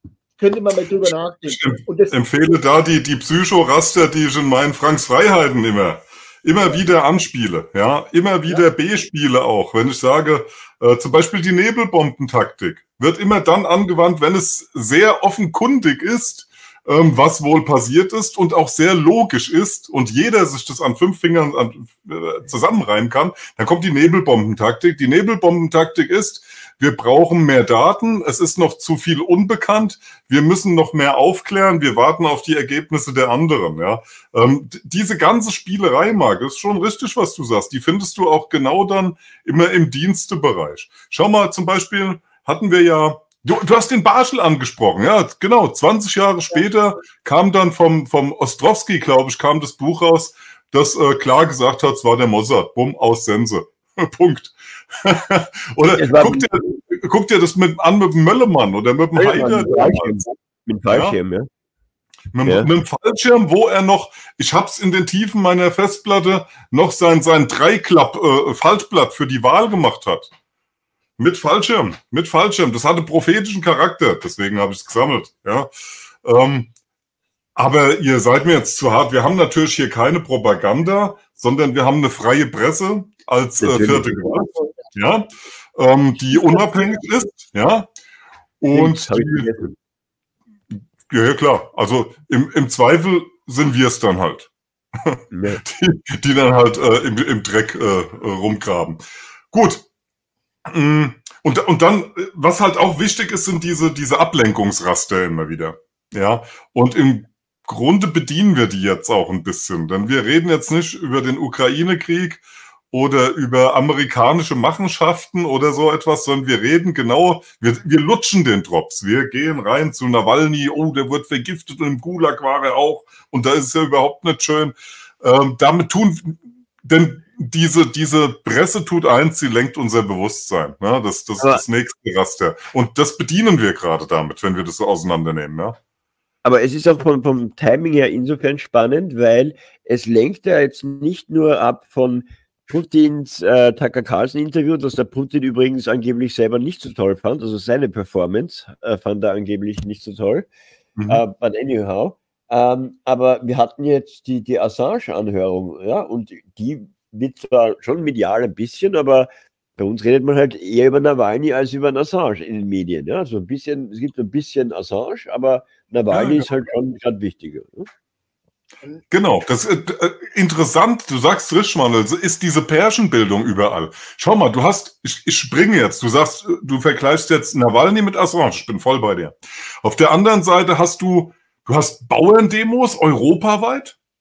Könnte man mal drüber nachdenken. Ich empfehle da die, die Psychoraster, die ich in meinen Franks Freiheiten immer immer wieder anspiele, ja, immer wieder ja. B-Spiele auch. Wenn ich sage, äh, zum Beispiel die Nebelbombentaktik wird immer dann angewandt, wenn es sehr offenkundig ist, ähm, was wohl passiert ist und auch sehr logisch ist und jeder sich das an fünf Fingern an, äh, zusammenreimen kann, dann kommt die Nebelbombentaktik. Die Nebelbombentaktik ist, wir brauchen mehr Daten, es ist noch zu viel unbekannt, wir müssen noch mehr aufklären, wir warten auf die Ergebnisse der anderen. Ja. Ähm, diese ganze Spielerei, Marc, ist schon richtig, was du sagst. Die findest du auch genau dann immer im Dienstebereich. Schau mal, zum Beispiel hatten wir ja Du, du hast den Barschel angesprochen, ja, genau. 20 Jahre später kam dann vom, vom Ostrowski, glaube ich, kam das Buch raus, das äh, klar gesagt hat, es war der Mossad. Bumm, aus Sense. Punkt. oder guck dir, guck dir das mit, an mit dem Möllemann oder mit dem Heider. Mit dem Fallschirm, ja. ja. Mit, ja. mit, dem Fallschirm, wo er noch, ich hab's in den Tiefen meiner Festplatte, noch sein, sein Dreiklapp-Faltblatt äh, für die Wahl gemacht hat. Mit Fallschirm, mit Fallschirm. Das hatte prophetischen Charakter, deswegen habe ich es gesammelt. Ja. Ähm, aber ihr seid mir jetzt zu hart. Wir haben natürlich hier keine Propaganda, sondern wir haben eine freie Presse als äh, vierte Gewalt, ja, ähm, die unabhängig ist, ja. Und die, ja, klar. Also im, im Zweifel sind wir es dann halt. die, die dann halt äh, im, im Dreck äh, rumgraben. Gut. Mm, und, und dann, was halt auch wichtig ist, sind diese, diese Ablenkungsraster immer wieder. Ja. Und im Grunde bedienen wir die jetzt auch ein bisschen, denn wir reden jetzt nicht über den Ukraine-Krieg oder über amerikanische Machenschaften oder so etwas, sondern wir reden genau, wir, wir lutschen den Drops. Wir gehen rein zu Nawalny, oh, der wird vergiftet und im Gulag war er auch und da ist es ja überhaupt nicht schön. Ähm, damit tun, denn diese, diese Presse tut eins, sie lenkt unser Bewusstsein. Ne? Das, das ist das nächste Raster. Und das bedienen wir gerade damit, wenn wir das so auseinandernehmen. Ja? Aber es ist auch vom, vom Timing her insofern spannend, weil es lenkt ja jetzt nicht nur ab von Putins äh, Tucker Carlson Interview, das der Putin übrigens angeblich selber nicht so toll fand, also seine Performance äh, fand er angeblich nicht so toll. Mhm. Uh, but anyhow. Ähm, aber wir hatten jetzt die, die Assange-Anhörung, ja, und die wird zwar schon medial ein bisschen, aber bei uns redet man halt eher über Nawalny als über Assange in den Medien. Ja, so ein bisschen, es gibt ein bisschen Assange, aber Nawalny ja, ist halt schon gerade wichtiger. Ne? Genau, das ist äh, interessant, du sagst Rischmann, also ist diese Pärchenbildung überall. Schau mal, du hast, ich, ich springe jetzt, du sagst, du vergleichst jetzt Nawalny mit Assange, ich bin voll bei dir. Auf der anderen Seite hast du, du hast Bauerndemos europaweit